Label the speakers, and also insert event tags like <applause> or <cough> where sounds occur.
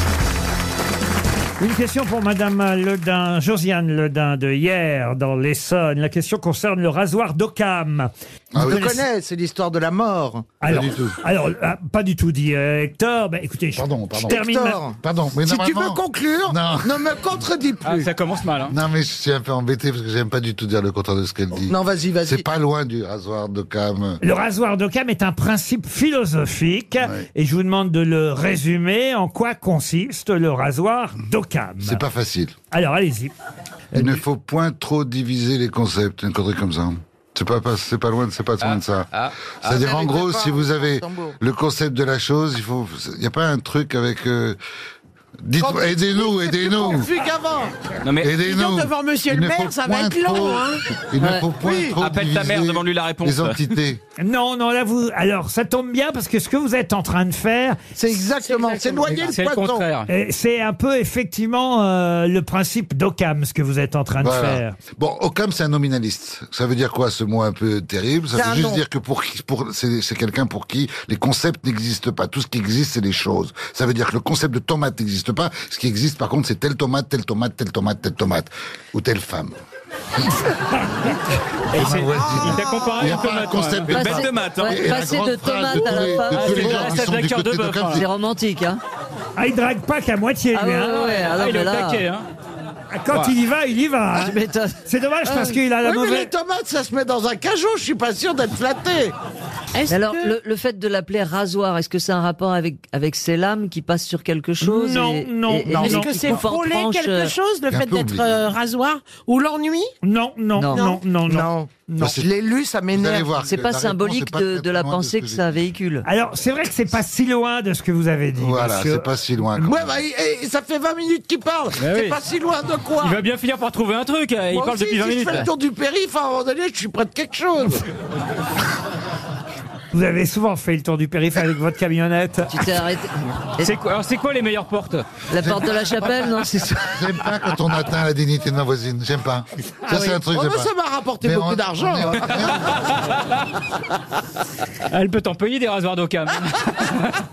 Speaker 1: Une question pour Madame Ledin, Josiane Ledin de hier dans l'Essonne. La question concerne le rasoir d'Occam.
Speaker 2: Je
Speaker 3: Ah
Speaker 1: Vous
Speaker 2: le
Speaker 1: connaissez-
Speaker 2: connais, c'est l'histoire de la mort.
Speaker 1: Alors, alors, ah, pas du tout dit euh, Hector. Bah, écoutez, je, je termine. ma-
Speaker 2: Hector,
Speaker 3: Pardon, mais
Speaker 2: si tu veux
Speaker 3: normalement-
Speaker 2: conclure,
Speaker 3: Non.
Speaker 2: ne me contredis plus.
Speaker 4: Ah, ça commence mal. Hein.
Speaker 3: Non, mais je suis un peu embêté parce que j'aime pas du tout dire le contraire de ce qu'elle dit.
Speaker 2: Non, vas-y, vas-y.
Speaker 3: C'est pas loin du rasoir de cam.
Speaker 1: Le rasoir d'Occam est un principe philosophique et je vous demande de le résumer. En quoi consiste le rasoir d'Occam
Speaker 3: C'est pas facile.
Speaker 1: Alors, allez-y.
Speaker 3: Il ne faut point trop diviser les concepts, une connerie comme ça. C'est pas, pas- c'est pas loin, de- c'est pas loin de ça. C'est-à-dire,
Speaker 2: Ah,
Speaker 3: en gros,
Speaker 2: pas,
Speaker 3: si vous avez
Speaker 2: tambour.
Speaker 3: le concept de la chose, il faut, il y a pas un truc avec, euh, dites,
Speaker 2: Quand-
Speaker 3: aidez-nous, aidez-nous.
Speaker 2: Fuis qu'avant.
Speaker 5: Non mais
Speaker 3: Aidez-nous.
Speaker 6: devant monsieur
Speaker 3: Il
Speaker 6: le
Speaker 3: ne faut
Speaker 6: maire, ça va
Speaker 3: point
Speaker 6: être long,
Speaker 3: trop-
Speaker 6: hein.
Speaker 3: Il
Speaker 1: Ouais.
Speaker 3: ne faut point
Speaker 1: Oui.
Speaker 3: trop
Speaker 5: Appelle ta mère,
Speaker 3: diviser
Speaker 5: demande-lui la réponse.
Speaker 3: Les entités.
Speaker 1: Non, non, là vous. Alors, ça tombe bien parce que ce que vous êtes en train de faire,
Speaker 2: C'est exactement, c'est noyer
Speaker 4: C'est
Speaker 2: le
Speaker 4: le
Speaker 2: poisson.
Speaker 4: contraire.
Speaker 1: euh, c'est un peu effectivement euh, le principe d'Occam, ce que vous êtes en train de
Speaker 3: Voilà.
Speaker 1: faire.
Speaker 3: Bon, Occam, c'est un nominaliste. Ça veut dire quoi, ce mot un peu terrible Ça
Speaker 2: C'est
Speaker 3: veut
Speaker 2: un
Speaker 3: juste
Speaker 2: nom.
Speaker 3: dire que pour qui, pour, c'est c'est quelqu'un pour qui les concepts n'existent pas. Tout ce qui existe, c'est les choses. Ça veut dire que le concept de tomate n'existe pas. Ce qui existe, par contre, c'est telle tomate, telle tomate, telle tomate, telle tomate. Ou telle femme.
Speaker 4: Et c'est- il t'a
Speaker 3: Il
Speaker 4: comparé
Speaker 3: n'y
Speaker 4: à
Speaker 3: a
Speaker 4: une
Speaker 3: pas un
Speaker 4: tomate.
Speaker 3: concept
Speaker 4: hein.
Speaker 3: de
Speaker 4: Une
Speaker 3: tomate.
Speaker 4: bête de maths. Hein.
Speaker 7: Ouais,
Speaker 3: Et la
Speaker 7: passer
Speaker 3: grande
Speaker 7: de
Speaker 3: phrase
Speaker 7: tomate
Speaker 3: de Ah,
Speaker 7: à
Speaker 3: tous les-
Speaker 7: la femme.
Speaker 3: de tous les
Speaker 7: c'est
Speaker 3: gens
Speaker 7: vrai,
Speaker 3: qui
Speaker 7: c'est
Speaker 3: sont
Speaker 7: de la
Speaker 3: du
Speaker 7: cœur de
Speaker 3: côté
Speaker 7: bœuf,
Speaker 3: d'Occam,
Speaker 7: hein.
Speaker 3: c'est-
Speaker 7: C'est romantique, hein
Speaker 1: Ah, il drague pas qu'à moitié,
Speaker 7: Ah
Speaker 1: lui.
Speaker 7: ouais, ouais,
Speaker 1: hein.
Speaker 7: ouais,
Speaker 4: Ah,
Speaker 7: alors
Speaker 4: il est
Speaker 7: que
Speaker 4: au
Speaker 7: là... Ah,
Speaker 4: taquet. Hein.
Speaker 1: Quand il y va, il y va. hein.
Speaker 7: Tu m'étonnes. Ah.
Speaker 1: C'est dommage parce qu'il a la
Speaker 2: oui, mais
Speaker 1: mauvaise.
Speaker 2: les tomates, ça se met dans un cajot. Je suis pas sûr d'être flatté.
Speaker 6: Est-ce
Speaker 7: Alors,
Speaker 6: que-
Speaker 7: le, le fait de l'appeler rasoir, est-ce que c'est un rapport avec, avec ses lames qui passent sur quelque chose
Speaker 1: Non,
Speaker 7: et-
Speaker 1: non,
Speaker 7: et- et
Speaker 1: non,
Speaker 7: les
Speaker 6: Est-ce
Speaker 1: non.
Speaker 7: qui
Speaker 6: que c'est
Speaker 7: coupent en
Speaker 6: frôler
Speaker 7: tranches, euh,
Speaker 6: quelque chose, le
Speaker 3: C'est un
Speaker 6: fait
Speaker 3: peu
Speaker 6: d'être
Speaker 3: oublié.
Speaker 6: euh, rasoir Ou l'ennui
Speaker 1: Non, non,
Speaker 7: Non.
Speaker 1: non, non,
Speaker 2: Non,
Speaker 1: non,
Speaker 2: non.
Speaker 3: Bah, c'est-
Speaker 2: Je l'ai lu, ça
Speaker 3: Vous allez
Speaker 2: m'énerve.
Speaker 3: voir
Speaker 7: C'est
Speaker 3: que
Speaker 7: pas
Speaker 3: la réponse est
Speaker 7: symbolique
Speaker 3: pas
Speaker 7: de,
Speaker 3: très
Speaker 7: de la
Speaker 3: loin ce
Speaker 7: pensée que,
Speaker 3: j'ai
Speaker 7: ça
Speaker 3: dit.
Speaker 7: véhicule.
Speaker 1: Alors, c'est vrai que c'est pas si loin de ce que vous avez dit.
Speaker 3: Voilà,
Speaker 1: monsieur.
Speaker 3: c'est pas si loin. Eh quand
Speaker 2: Ouais,
Speaker 3: même.
Speaker 2: bah, et- et ça fait 20 minutes qu'il parle.
Speaker 4: Mais
Speaker 2: c'est
Speaker 4: Ah oui.
Speaker 2: pas si loin de quoi.
Speaker 4: Il va bien finir par trouver un truc. hein. Il
Speaker 2: Moi
Speaker 4: parle
Speaker 2: aussi,
Speaker 4: depuis 20
Speaker 2: si
Speaker 4: minutes.
Speaker 2: je fais le tour du périph', à un moment donné, je suis près de quelque chose.
Speaker 1: Vous avez souvent fait le tour du périph' avec votre camionnette.
Speaker 7: Tu t'es arrêté.
Speaker 4: C'est quoi, alors c'est quoi les meilleures portes
Speaker 7: La porte de la chapelle, non C'est ça.
Speaker 3: J'aime pas quand on atteint la dignité de ma voisine. J'aime pas.
Speaker 4: Ah
Speaker 3: Ça, c'est un truc.
Speaker 2: Oh,
Speaker 3: j'aime
Speaker 2: bah,
Speaker 3: pas.
Speaker 2: ça m'a rapporté
Speaker 3: Mais
Speaker 2: beaucoup
Speaker 3: on-
Speaker 2: d'argent.
Speaker 3: on
Speaker 4: <laughs>
Speaker 3: est-
Speaker 4: Elle peut t'en payer des rasoirs d'Occam.